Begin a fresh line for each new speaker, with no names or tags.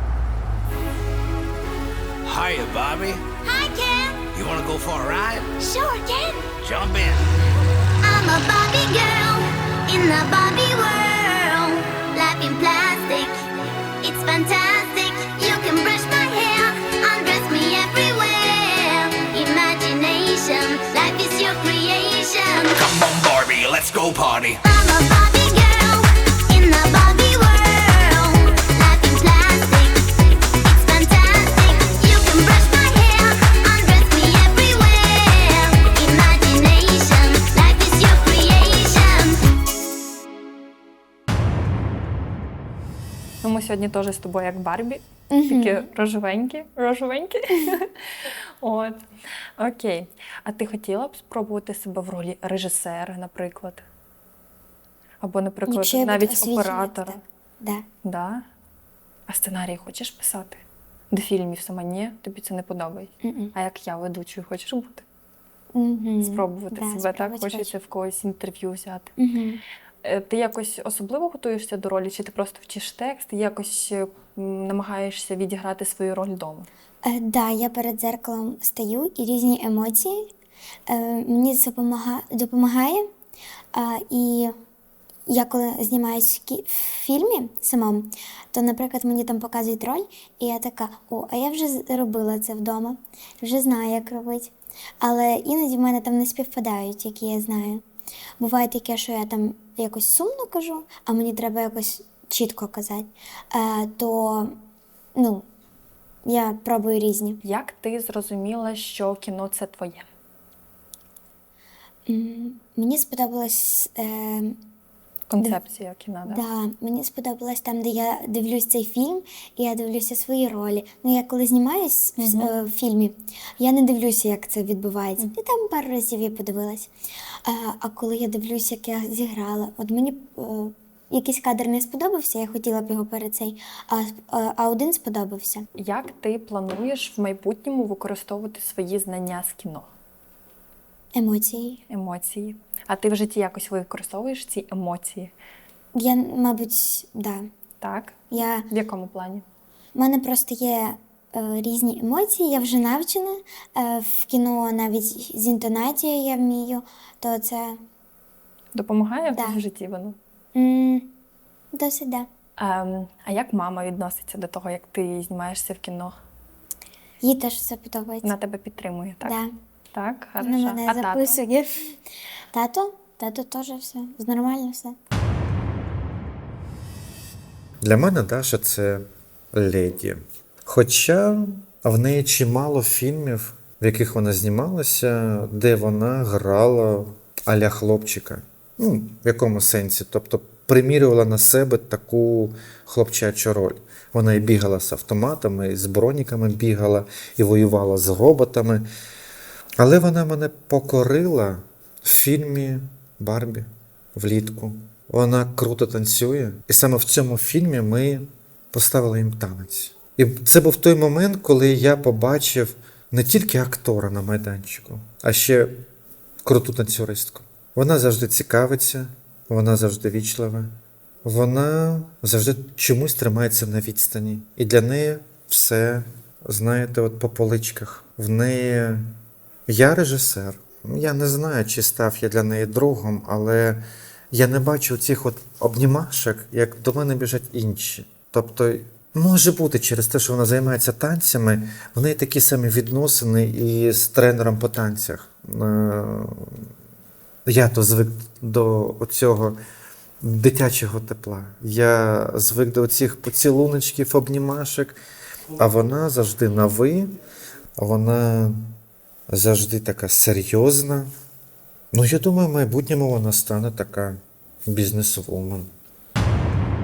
Hiya, Bobby.
Hi, Ken.
You want to go for a ride?
Sure, Ken.
Jump in.
I'm a Barbie girl in the Barbie world. Life in plastic, it's fantastic.
Come on, Barbie, let's go party.
I'm a Barbie girl in the Barbie world. Life in plastic, it's fantastic. You can brush my hair, undress me everywhere. Imagination, life is your creation.
Ну, ми сьогодні теж з тобою як Барбі, тільки рожевенькі, рожевенькі. От. Окей. А ти хотіла б спробувати себе в ролі режисера, наприклад? Або, наприклад,
Якщо
навіть оператора.
так. Да.
Да? А сценарій хочеш писати? До фільмів сама ні, тобі це не подобається.
Мгм.
А як я ведучою хочеш бути?
Мгм.
спробувати
Да,
себе, так? Хочеться в когось інтерв'ю взяти.
Мгм.
Е, Ти якось особливо готуєшся до ролі, чи ти просто вчиш текст якось е, намагаєшся відіграти свою роль вдома?
Е, да, я перед зеркалом стою і різні емоції. Е, мені це допомагає. А, і я коли знімаюсь в фільмі самому, то, наприклад, мені там показують роль, і я така: о, а я вже робила це вдома, вже знаю, як робити. Але іноді в мене там не співпадають, які я знаю. Буває таке, що я там якось сумно кажу, а мені треба якось чітко казати. Е, то ну, я пробую різні.
Як ти зрозуміла, що кіно це твоє?
Мені сподобалось. Е,
Концепція кіна, так?
да, мені сподобалось там, де я дивлюсь цей фільм, і я дивлюся свої ролі. Ну, я коли знімаюсь в, з- е, в фільмі, я не дивлюся, як це відбувається. І там пару разів я подивилась. А, а коли я дивлюся, як я зіграла, от мені е, якийсь кадр не сподобався, я хотіла б його перед цей, а, а, один сподобався.
Як ти плануєш в майбутньому використовувати свої знання з кіно,
Емоції.
емоції? А ти в житті якось використовуєш ці емоції?
Я, мабуть, да.
Так?
Я
В якому плані?
У мене просто є е, різні емоції, я вже навчена. Е, в кіно навіть з інтонацією я вмію, то це
Допомагає
Да.
в житті воно?
М, досить да.
Ем, а як мама відноситься до того, як ти знімаєшся в кіно?
Їй теж все подобається.
Вона тебе підтримує, так?
Да.
Так,
Вона
хорошо.
мене
а тато?
записує. Тато? Тато теж все. Нормально все.
Для мене Даша це леді. Хоча в неї чимало фільмів, в яких вона знімалася, де вона грала аля хлопчика. Ну, в якому сенсі? Тобто примірювала на себе таку хлопчачу роль. Вона і бігала з автоматами, і з броніками бігала, і воювала з роботами. Але вона мене покорила в фільмі Барбі влітку. Вона круто танцює. І саме в цьому фільмі ми поставили їм танець. І це був той момент, коли я побачив не тільки актора на майданчику, а ще круту танцюристку. Вона завжди цікавиться, вона завжди вічлива, вона завжди чомусь тримається на відстані. І для неї все, знаєте, от по поличках. В неї я режисер. Я не знаю, чи став я для неї другом, але я не бачу цих от обнімашок, як до мене біжать інші. Тобто, може бути через те, що вона займається танцями, в неї такі самі відносини і з тренером по танцях. Я то звик до цього дитячого тепла. Я звик до цих поцілуночків, обнімашок, а вона завжди на ви, вона завжди така серйозна. Ну, я думаю, в майбутньому вона стане така бізнесвумен.